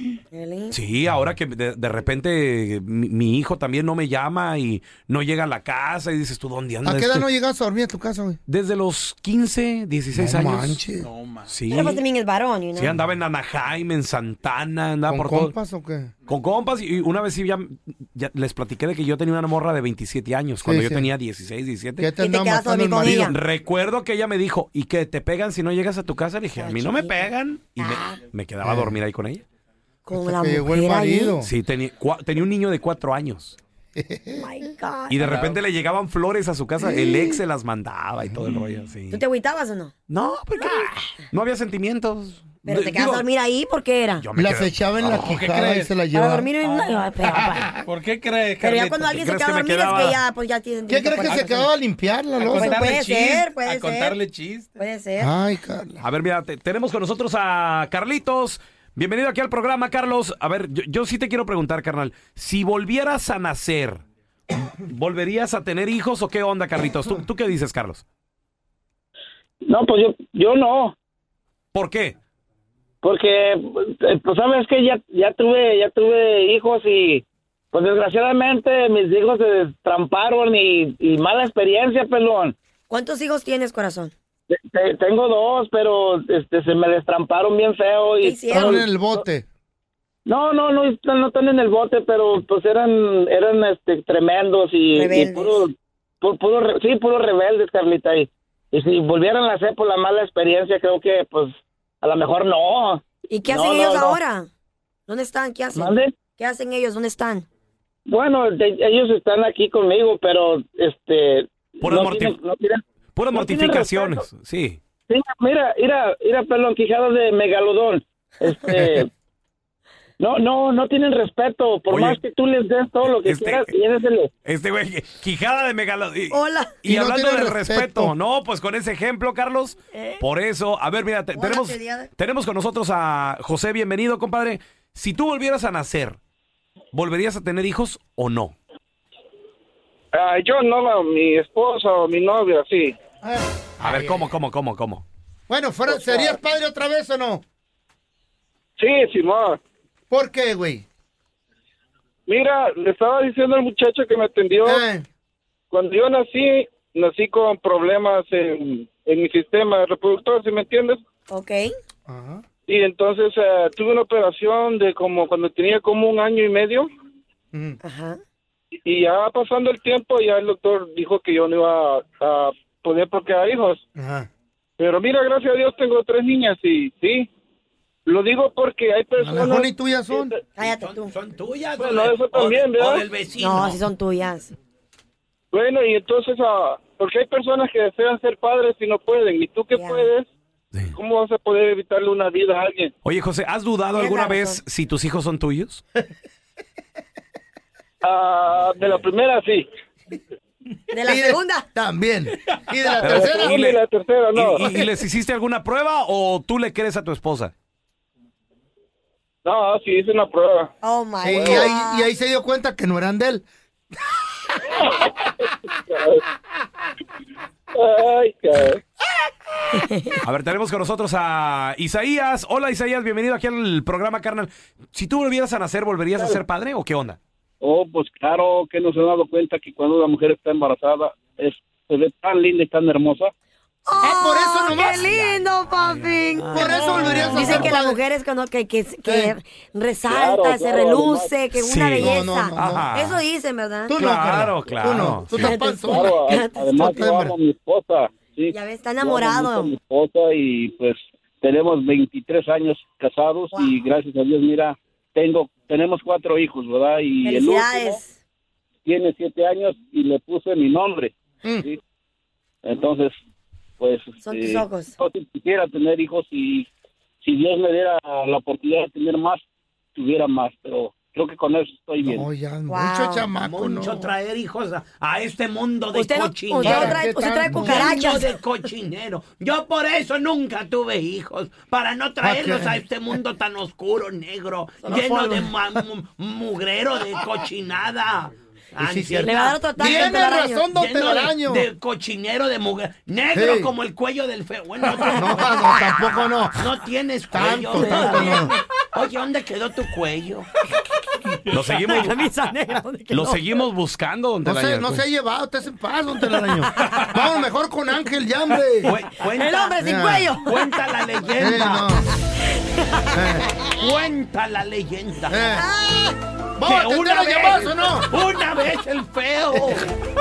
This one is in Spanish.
Really? Sí, ahora que de, de repente mi, mi hijo también no me llama y no llega a la casa y dices tú, ¿dónde andas? ¿A qué edad Este- no llegas a dormir a tu casa, güey? Desde los 15, 16 No años. manches. No, man. Sí. Pero pues también es varón, you know. Sí, andaba en Anaheim, en Santana, andaba ¿Con por todo. compas o qué? Con compas y y una vez sí ya, ya les platiqué de que yo tenía una morra de 27 años, cuando yo sí. tenía 16, 17. Ya te Y te andaba quedas a matando el dormir con marido. ella. Recuerdo que ella me dijo, ¿y que te pegan si no llegas a tu casa? Le dije, a mí no me pegan. Y me, Ah. me quedaba a dormir ahí con ella. Con Hasta la que mujer llegó el marido. Sí, tenía, cua- tenía un niño de cuatro años. ahí. Oh, my God. Y de repente le llegaban flores a su casa. El ex se las mandaba y todo el rollo así. ¿Tú te agüitabas o no? No, porque no había sentimientos. Pero D- te quedas digo, a dormir ahí porque era. yo me Las quedé- echaba en la quijada y crees? se la Para llevaba. dormir en Ah. una. Ay, pero, papá. ¿Por qué crees, Pero ya Carlita? cuando alguien se crees queda a que me dormir es quedaba? que ya, pues ya tiene. ¿Qué crees que se quedaba a limpiar la A losa? contarle puede Pues, chiste, ¿eh? ser, puede A ser. contarle chistes. Puede ser. Ay, Carla. A ver, mira, te- tenemos con nosotros a Carlitos. Bienvenido aquí al programa, Carlos. A ver, yo, yo sí te quiero preguntar, carnal. Si volvieras a nacer, ¿volverías a tener hijos o qué onda, Carlitos? ¿Tú, tú qué dices, Carlos? No, pues yo yo no, ¿Por qué? porque eh, pues sabes que ya ya tuve ya tuve hijos y pues desgraciadamente mis hijos se tramparon y, y mala experiencia, pelón. ¿Cuántos hijos tienes, corazón? Te- te- tengo dos, pero este se me destramparon bien feo ¿Qué y hicieron? Estaban en el bote. No, no, no, están- no están en el bote, pero pues eran, eran este, tremendos y, y Rebeldes. puro, pu- puro re- sí, puros rebeldes, Carlita. Y, y si volvieran a hacer por la mala experiencia, creo que pues a lo mejor no. ¿Y qué No, hacen no, ellos no. ahora? ¿Dónde están? ¿Qué hacen? ¿Mande? ¿Qué hacen ellos? ¿Dónde están? Bueno, de- ellos están aquí conmigo, pero este... Pura no morti- tienen- no tienen- Puras No tiene mortificaciones. Sí. Sí, mira, mira, mira, pelón, quijada de megalodón. Este, no, no, no tienen respeto. Por Oye, más que tú les des todo lo que este- quieras, lléveselo. Este güey, quijada de megalo. y- Hola. Y, Y no hablando tiene de respeto. respeto. no, pues con ese ejemplo, Carlos, ¿Eh? por eso, a ver, mira, te- Hola, tenemos, Tediada. tenemos con nosotros a José, bienvenido, compadre. Si tú volvieras a nacer, ¿volverías a tener hijos o no? Ah, yo no, la- mi esposa o mi novia, sí. Ah, A ver, ¿cómo, cómo, cómo, cómo? Bueno, fuera- ¿serías padre otra vez o no? Pues, ah. Sí, Simón. ¿Por qué, güey? Mira, le estaba diciendo al muchacho que me atendió, Eh, cuando yo nací, nací con problemas en, en mi sistema reproductor, si me entiendes? Ok. ajá. Y entonces eh, tuve una operación de como cuando tenía como un año y medio, Mm. Ajá. y ya pasando el tiempo, ya el doctor dijo que yo no iba a, a poder procrear hijos. Ajá. Pero mira, gracias a Dios tengo tres niñas y sí. Lo digo porque hay A lo personas... mejor ni tuyas son. Cállate tú. tuyas. Bueno, eso también, ¿verdad? No, si son tuyas. Bueno, y entonces, ah, porque hay personas que desean ser padres y no pueden, y tú que Ya. puedes, ¿cómo vas a poder evitarle una vida a alguien? Oye, José, ¿has dudado Tienes alguna razón. vez si tus hijos son tuyos? Ah, de la primera, sí. De la Y de- segunda. También. Y de la Pero- tercera. Y la tercera, no. ¿Y, y- y les hiciste alguna prueba o tú le crees a tu esposa? No, sí, hice una prueba. Oh my Sí, God. y, ahí, y ahí se dio cuenta que no eran de él. Ay, cabrón. A ver, tenemos con nosotros a Isaías. Hola, Isaías, bienvenido aquí al programa, carnal. Si tú volvieras a nacer, ¿volverías a ser padre o qué onda? Oh, pues claro, que no se han dado cuenta que cuando una mujer está embarazada, es, se ve tan linda y tan hermosa. Ah, por eso nomás. ¡Qué lindo, papi! Por eso volverías a Dicen ser que las padre. mujeres cuando- que, que, que Eh. resalta, Claro, se claro, reluce, que Sí. una belleza. No, no, no, no. Ajá. Eso dicen, ¿verdad? Tú no, Carla. Claro, claro. Tú no. Tú Sí. estás panzona. Claro, a- además Tú te yo amo a mi esposa. Sí, Ya ves, está Yo amo enamorado. mucho a mi esposa y pues tenemos 23 años casados y gracias a Dios, mira, tengo, tenemos cuatro hijos, ¿verdad? Y el último Felicidades. tiene siete años y le puse mi nombre. Mm. ¿sí? Entonces, pues... Son eh, tus ojos. yo sí quisiera tener hijos y si Dios me diera la oportunidad de tener más, tuviera más, pero Creo que con eso estoy bien. No, ya, Wow. mucho chamaco, Mucho no. traer hijos a, a este mundo de Usted, no, usted, no cochinero. trae, usted trae Mundo cucarachas. de cochinero. Yo por eso nunca tuve hijos, para no traerlos Ah, qué? a este mundo tan oscuro, negro, Solo lleno polvo. de ma- mu- mugrero, de cochinada. sí, Ansiedad. Le va a dar otro ataque. Tiene el telaraño. razón, don Lleno Telaraño. de, de cochinero de mujer. Negro Sí. como el cuello del feo. Bueno, no, No, no, tienes- tampoco no. no tienes cuello. Tanto, tanto Telaraño. no. Oye, ¿dónde quedó tu cuello? Lo seguimos, lo seguimos buscando, don No se, Telaraño. no pues. se ha llevado, usted es en paz, don Telaraño. Vamos mejor con Ángel, ya, hombre. Cu- cuenta- El hombre sin cuello. Cuenta la Eh, leyenda. no. Cuenta la leyenda. Ah. Eh. Vamos a que atender una las llamadas vez, o no. una vez el feo